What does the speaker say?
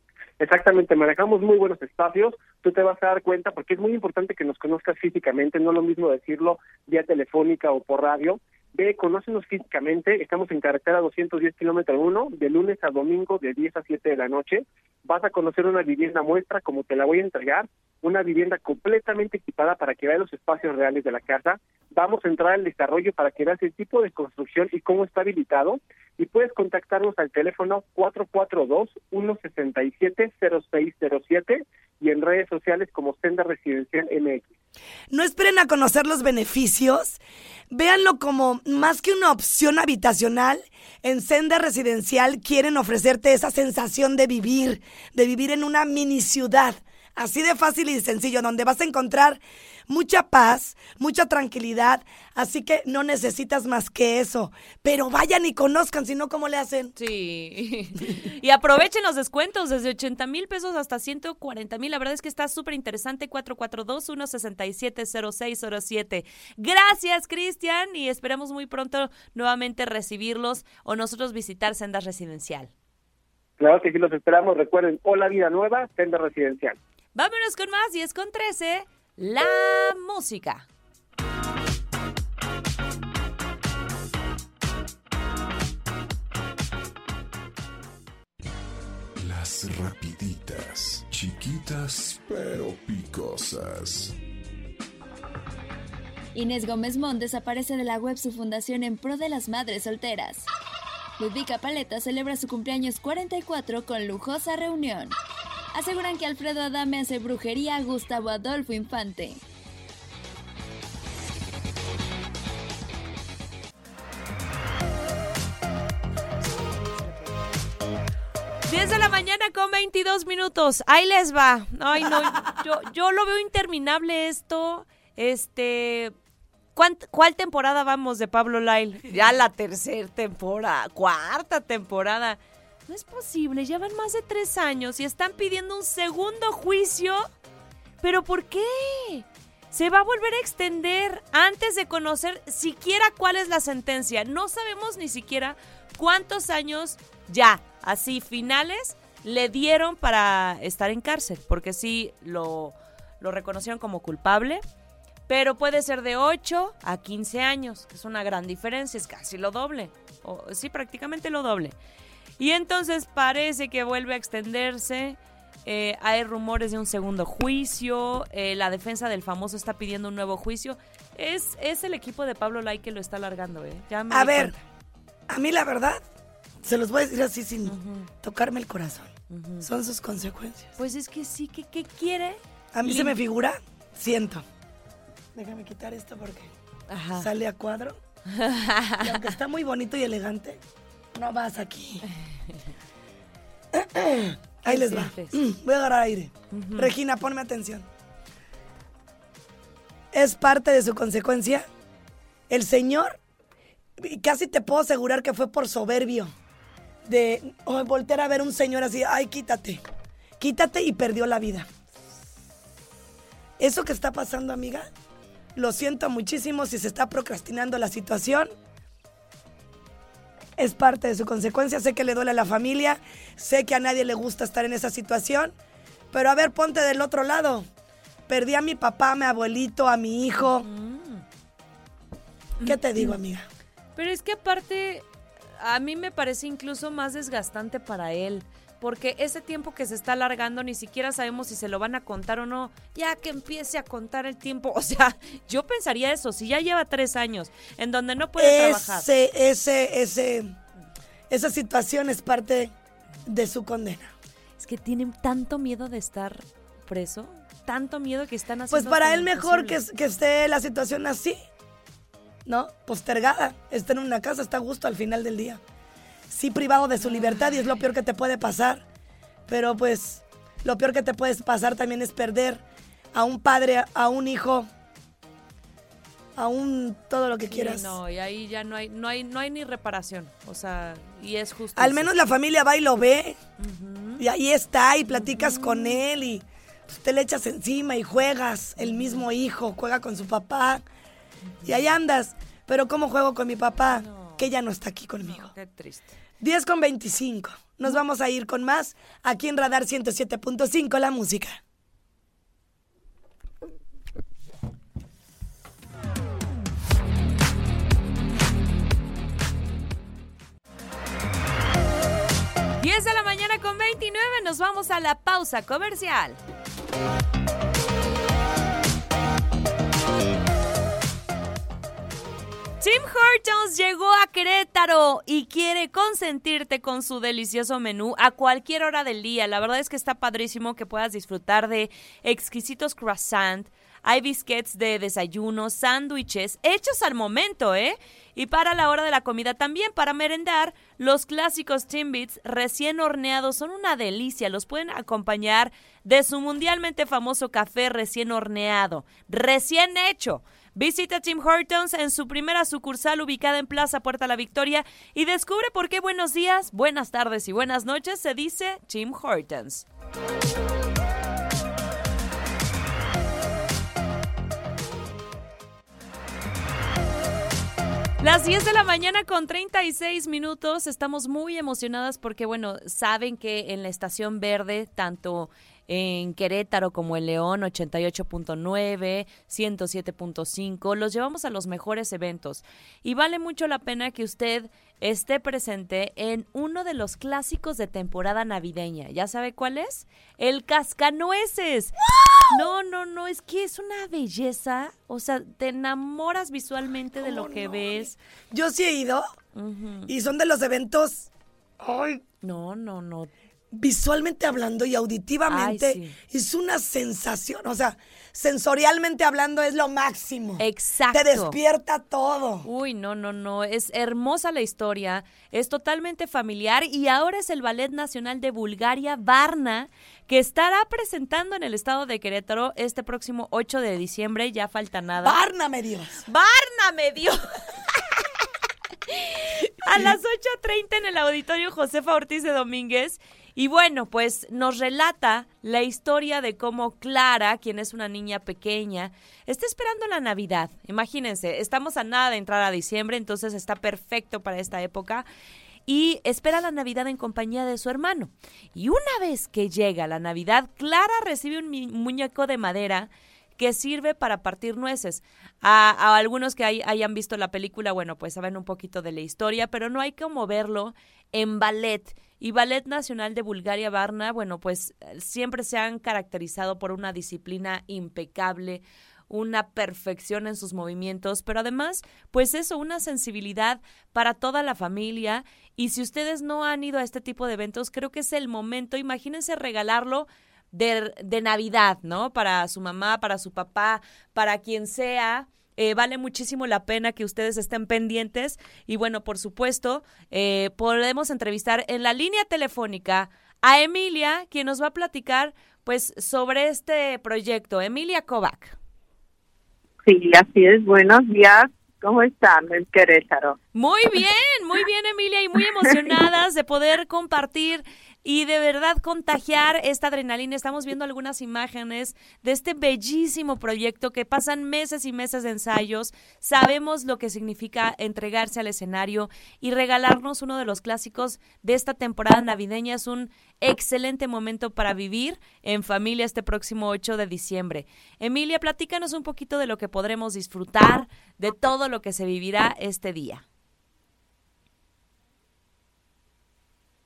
Exactamente, manejamos muy buenos espacios. Tú te vas a dar cuenta porque es muy importante que nos conozcas físicamente, no lo mismo decirlo vía telefónica o por radio. Ve, conócenos físicamente. Estamos en carretera 210 kilómetro 1, de lunes a domingo de 10 a 7 de la noche. Vas a conocer una vivienda muestra como te la voy a entregar, una vivienda completamente equipada para que veas los espacios reales de la casa. Vamos a entrar al desarrollo para que veas el tipo de construcción y cómo está habilitado. Y puedes contactarnos al teléfono 442-167-0607 y en redes sociales como Senda Residencial MX. No esperen a conocer los beneficios. Véanlo como más que una opción habitacional. En Senda Residencial quieren ofrecerte esa sensación de vivir, de vivir en una mini ciudad. Así de fácil y sencillo, donde vas a encontrar mucha paz, mucha tranquilidad. Así que no necesitas más que eso. Pero vayan y conozcan, si no, ¿cómo le hacen? Sí. y aprovechen los descuentos desde 80 mil pesos hasta 140 mil. La verdad es que está súper interesante. 442-167-0607. Gracias, Cristian. Y esperamos muy pronto nuevamente recibirlos o nosotros visitar Sendas Residencial. Claro que sí los esperamos. Recuerden, Hola Vida Nueva, Senda Residencial. Vámonos con más. 10 con 13. La música. Las rapiditas, chiquitas pero picosas. Inés Gómez Mont desaparece de la web su fundación en pro de las madres solteras. Ludvika Paleta celebra su cumpleaños 44 con lujosa reunión. Aseguran que Alfredo Adame hace brujería a Gustavo Adolfo Infante. Diez de la mañana con 22 minutos. Ahí les va. Ay, no. Yo, yo lo veo interminable esto. Este. ¿cuánt- ¿Cuál temporada vamos de Pablo Lyle? Ya la tercera temporada, cuarta temporada. No es posible, ya van más de tres años y están pidiendo un segundo juicio. ¿Pero por qué? Se va a volver a extender antes de conocer siquiera cuál es la sentencia. No sabemos ni siquiera cuántos años ya, así finales, le dieron para estar en cárcel, porque sí lo, lo reconocieron como culpable. Pero puede ser de 8 a 15 años, que es una gran diferencia, es casi lo doble. O, sí, prácticamente lo doble. Y entonces parece que vuelve a extenderse. eh, hay rumores de un segundo juicio. eh, la defensa del famoso está pidiendo un nuevo juicio. Es, es el equipo de Pablo Lai que lo está alargando, ¿eh? Ya me A ver, cuenta. a mí la verdad, se los voy a decir así sin tocarme el corazón. Son sus consecuencias. Pues es que sí, que ¿qué quiere? A mí se me figura, siento. Déjame quitar esto porque Ajá. sale a cuadro. Y aunque está muy bonito y elegante, no vas aquí. Ahí ¿Qué les va. Mm, Voy a agarrar aire. Regina, ponme atención. Es parte de su consecuencia. El señor, casi te puedo asegurar que fue por soberbio. De oh, voltear a ver un señor así, ay, quítate. Quítate y perdió la vida. Eso que está pasando, amiga, lo siento muchísimo si se está procrastinando la situación. Es parte de su consecuencia. Sé que le duele a la familia. Sé que a nadie le gusta estar en esa situación. Pero a ver, ponte del otro lado. Perdí a mi papá, a mi abuelito, a mi hijo. ¿Qué te digo, amiga? Pero es que aparte, a mí me parece incluso más desgastante para él. Porque ese tiempo que se está alargando, ni siquiera sabemos si se lo van a contar o no. Ya que empiece a contar el tiempo. O sea, yo pensaría eso. Si ya lleva tres años en donde no puede trabajar. Ese, ese, ese, esa situación es parte de su condena. Es que tienen tanto miedo de estar preso. Tanto miedo que están Pues haciendo. para hasta él mejor que, que esté la situación así, ¿no? Postergada. Está en una casa, está a gusto al final del día. Sí privado de su libertad y es lo peor que te puede pasar. Pero pues lo peor que te puede pasar también es perder a un padre, a un hijo, a un todo lo que Sí, quieras. no, y ahí ya no hay, no hay, no hay ni reparación. O sea, y es justo. Al menos la familia va y lo ve. Y ahí está, y platicas con él, y pues, te le echas encima y juegas. El mismo hijo juega con su papá. Y ahí andas. Pero ¿cómo juego con mi papá? Que ya no está aquí conmigo. Qué triste. 10 con 25. Nos vamos a ir con más aquí en Radar 107.5, la música. ¡10 10 de la mañana con 29 nos vamos a la pausa comercial. Tim Hortons llegó a Querétaro y quiere consentirte con su delicioso menú a cualquier hora del día. La verdad es que está padrísimo que puedas disfrutar de exquisitos croissants. Hay biscuits de desayuno, sándwiches hechos al momento, ¿eh? Y para la hora de la comida también, para merendar, los clásicos Timbits recién horneados son una delicia. Los pueden acompañar de su mundialmente famoso café recién horneado, recién hecho. Visita Tim Hortons en su primera sucursal ubicada en Plaza Puerta La Victoria y descubre por qué buenos días, buenas tardes y buenas noches se dice Tim Hortons. Las 10 de la mañana con 36 minutos. Estamos muy emocionadas porque, bueno, saben que en la estación verde, tanto en Querétaro como en León, 88.9, 107.5, los llevamos a los mejores eventos. Y vale mucho la pena que usted esté presente en uno de los clásicos de temporada navideña. ¿Ya sabe cuál es? El cascanueces. No, no, no, es que es una belleza. O sea, te enamoras visualmente de lo que ves. Yo sí he ido y son de los eventos, ay, No, no, no. Visualmente hablando y auditivamente, Ay, es una sensación. O sea, sensorialmente hablando es lo máximo. Exacto. Te despierta todo. Uy, no, no, no. Es hermosa la historia. Es totalmente familiar. Y ahora es el Ballet Nacional de Bulgaria, Varna, que estará presentando en el estado de Querétaro este próximo 8 de diciembre. Ya falta nada. Várname Dios. ¡Varna me dio! A las 8.30 en el auditorio Josefa Ortiz de Domínguez. Y bueno, pues nos relata la historia de cómo Clara, quien es una niña pequeña, está esperando la Navidad. Imagínense, estamos a nada de entrar a diciembre, entonces está perfecto para esta época. Y espera la Navidad en compañía de su hermano. Y una vez que llega la Navidad, Clara recibe un muñeco de madera que sirve para partir nueces. A, a algunos que hay- hayan visto la película, bueno, pues saben un poquito de la historia, pero no hay como verlo en ballet. Y Ballet Nacional de Bulgaria Varna, bueno, pues eh, siempre se han caracterizado por una disciplina impecable, una perfección en sus movimientos, pero además, pues eso, una sensibilidad para toda la familia. Y si ustedes no han ido a este tipo de eventos, creo que es el momento, imagínense regalarlo de, de Navidad, ¿no? Para su mamá, para su papá, para quien sea. Eh, vale muchísimo la pena que ustedes estén pendientes. Y bueno, por supuesto, eh, podemos entrevistar en la línea telefónica a Emilia, quien nos va a platicar pues sobre este proyecto. Emilia Kovac. Sí, así es. Buenos días. ¿Cómo están en Querétaro? Muy bien, muy bien Emilia y muy emocionadas de poder compartir y de verdad contagiar esta adrenalina. Estamos viendo algunas imágenes de este bellísimo proyecto que pasan meses y meses de ensayos. Sabemos lo que significa entregarse al escenario y regalarnos uno de los clásicos de esta temporada navideña. Es un excelente momento para vivir en familia este próximo 8 de diciembre. Emilia, platícanos un poquito de lo que podremos disfrutar, de todo lo que se vivirá este día.